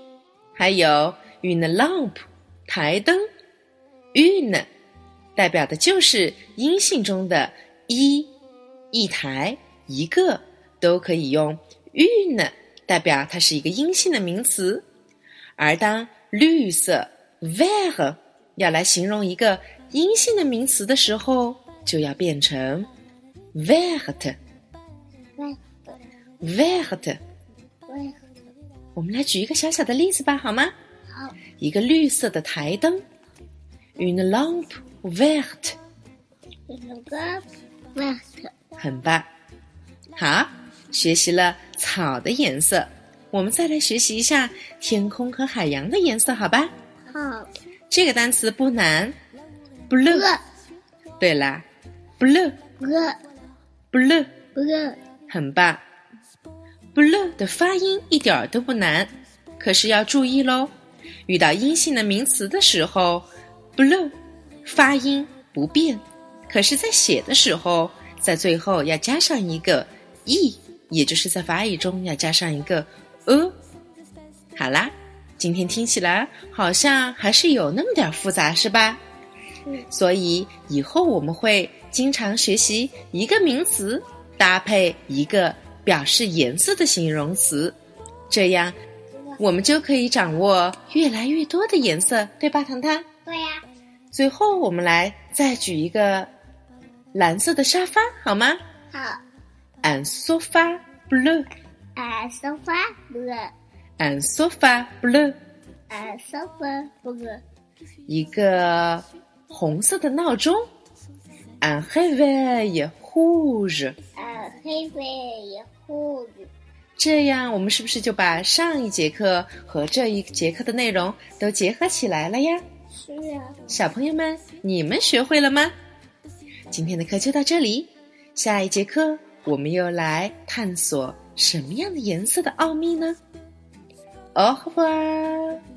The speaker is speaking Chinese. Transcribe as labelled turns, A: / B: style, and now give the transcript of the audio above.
A: 还有 une lamp 台灯，une 代表的就是阴性中的一、一台、一个，都可以用 une 代表它是一个阴性的名词。而当绿色 （vert） 要来形容一个阴性的名词的时候，就要变成 vert
B: vert
A: vert。
B: vert
A: 我们来举一个小小的例子吧，好吗？
B: 好
A: 一个绿色的台灯，une lampe verte，
B: 有个 vert
A: 很棒。好，学习了草的颜色，我们再来学习一下天空和海洋的颜色，好吧？
B: 好
A: 这个单词不难，blue。
B: 个
A: 对啦，blue
B: 个
A: blue
B: 个
A: 很棒，blue 的发音一点儿都不难，可是要注意喽，遇到阴性的名词的时候，blue 发音不变，可是在写的时候，在最后要加上一个 e，也就是在法语中要加上一个 e。好啦，今天听起来好像还是有那么点儿复杂，是吧？所以以后我们会经常学习一个名词搭配一个表示颜色的形容词，这样我们就可以掌握越来越多的颜色，对吧，糖糖？
B: 对呀
A: 最后我们来再举一个蓝色的沙发，好吗
B: 好
A: ？Un sofa bleu，
B: 啊，沙发 bleu
A: and sofa blue，
B: a sofa blue，
A: 一个红色的闹钟，and réveil rouge。
B: a réveil rouge。
A: 这样，我们是不是就把上一节课和这一节课的内容都结合起来了呀？
B: 是啊，
A: 小朋友们，你们学会了吗？今天的课就到这里，下一节课我们又来探索什么样的颜色的奥秘呢？哦，好吧。